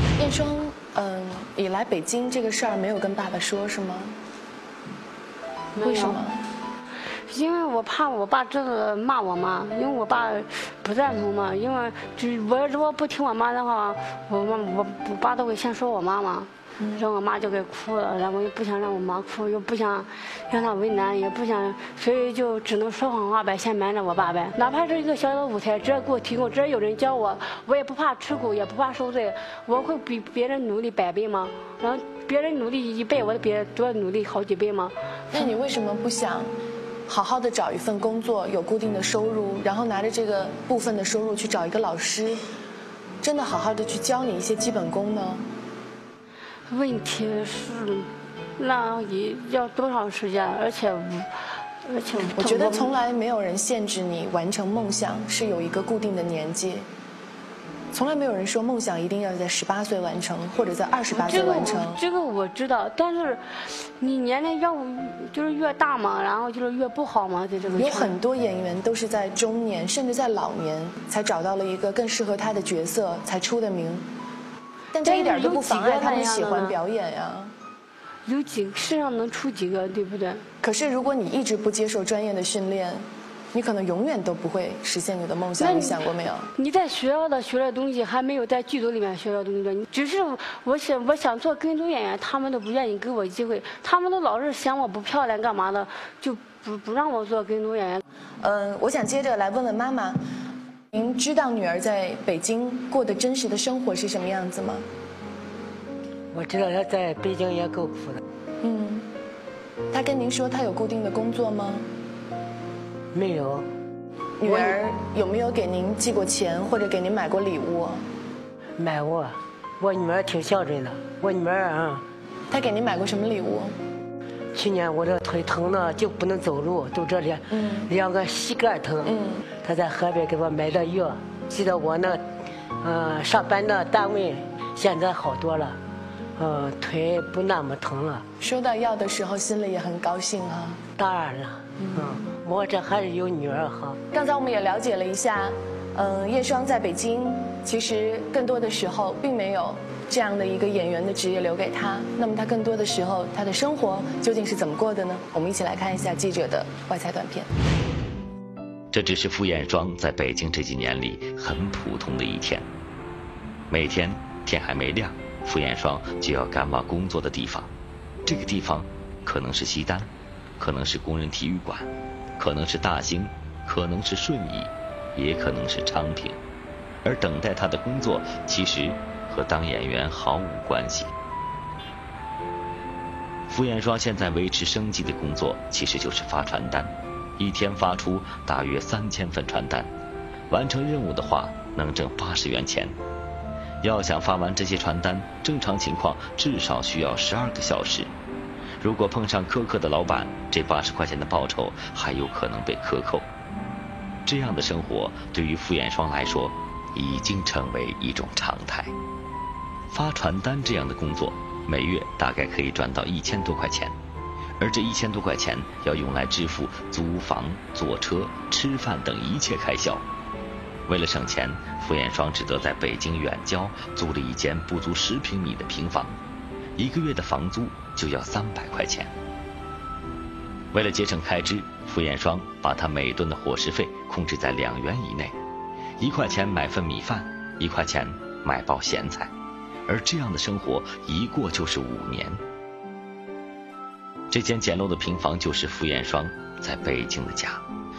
燕双，嗯，你来北京这个事儿没有跟爸爸说，是吗？为什么？因为我怕我爸知道骂我妈，因为我爸不赞同嘛，因为就我如果不听我妈的话，我妈我我爸都会先说我妈嘛。然后我妈就给哭了，然后又不想让我妈哭，又不想让她为难，也不想，所以就只能说谎话呗，先瞒着我爸呗。哪怕是一个小小的舞台，只要给我提供，只要有人教我，我也不怕吃苦，也不怕受罪，我会比别人努力百倍吗？然后别人努力一倍，我比多努力好几倍吗？那你为什么不想好好的找一份工作，有固定的收入，然后拿着这个部分的收入去找一个老师，真的好好的去教你一些基本功呢？问题是，那也要多长时间？而且，而且，我觉得从来没有人限制你完成梦想是有一个固定的年纪，从来没有人说梦想一定要在十八岁完成，或者在二十八岁完成。这个我知道，但是你年龄要就是越大嘛，然后就是越不好嘛，在这个。有很多演员都是在中年甚至在老年才找到了一个更适合他的角色，才出的名。但这一点都不妨碍他们喜欢表演呀。有几世上能出几个，对不对？可是如果你一直不接受专业的训练，你可能永远都不会实现你的梦想。你想过没有？你在学校的学的东西还没有在剧组里面学到东西多。只是我想，我想做跟踪演员，他们都不愿意给我机会。他们都老是嫌我不漂亮，干嘛的，就不不让我做跟踪演员。嗯，我想接着来问问妈妈。您知道女儿在北京过的真实的生活是什么样子吗？我知道她在北京也够苦的。嗯，她跟您说她有固定的工作吗？没有。女儿有没有给您寄过钱或者给您买过礼物？买过，我女儿挺孝顺的。我女儿啊，她给您买过什么礼物？去年我这腿疼的就不能走路，就这里两个膝盖疼。她在河边给我买的药，记得我那，嗯，上班的单位现在好多了，嗯，腿不那么疼了。收到药的时候心里也很高兴啊。当然了，嗯，我这还是有女儿好。刚才我们也了解了一下，嗯，叶双在北京其实更多的时候并没有。这样的一个演员的职业留给他，那么他更多的时候，他的生活究竟是怎么过的呢？我们一起来看一下记者的外采短片。这只是傅艳双在北京这几年里很普通的一天。每天天还没亮，傅艳双就要赶往工作的地方。这个地方可能是西单，可能是工人体育馆，可能是大兴，可能是顺义，也可能是昌平。而等待他的工作，其实。和当演员毫无关系。傅艳双现在维持生计的工作其实就是发传单，一天发出大约三千份传单，完成任务的话能挣八十元钱。要想发完这些传单，正常情况至少需要十二个小时。如果碰上苛刻的老板，这八十块钱的报酬还有可能被克扣。这样的生活对于傅艳双来说，已经成为一种常态。发传单这样的工作，每月大概可以赚到一千多块钱，而这一千多块钱要用来支付租房、坐车、吃饭等一切开销。为了省钱，傅艳双只得在北京远郊租了一间不足十平米的平房，一个月的房租就要三百块钱。为了节省开支，傅艳双把他每顿的伙食费控制在两元以内，一块钱买份米饭，一块钱买包咸菜。而这样的生活一过就是五年。这间简陋的平房就是傅艳双在北京的家，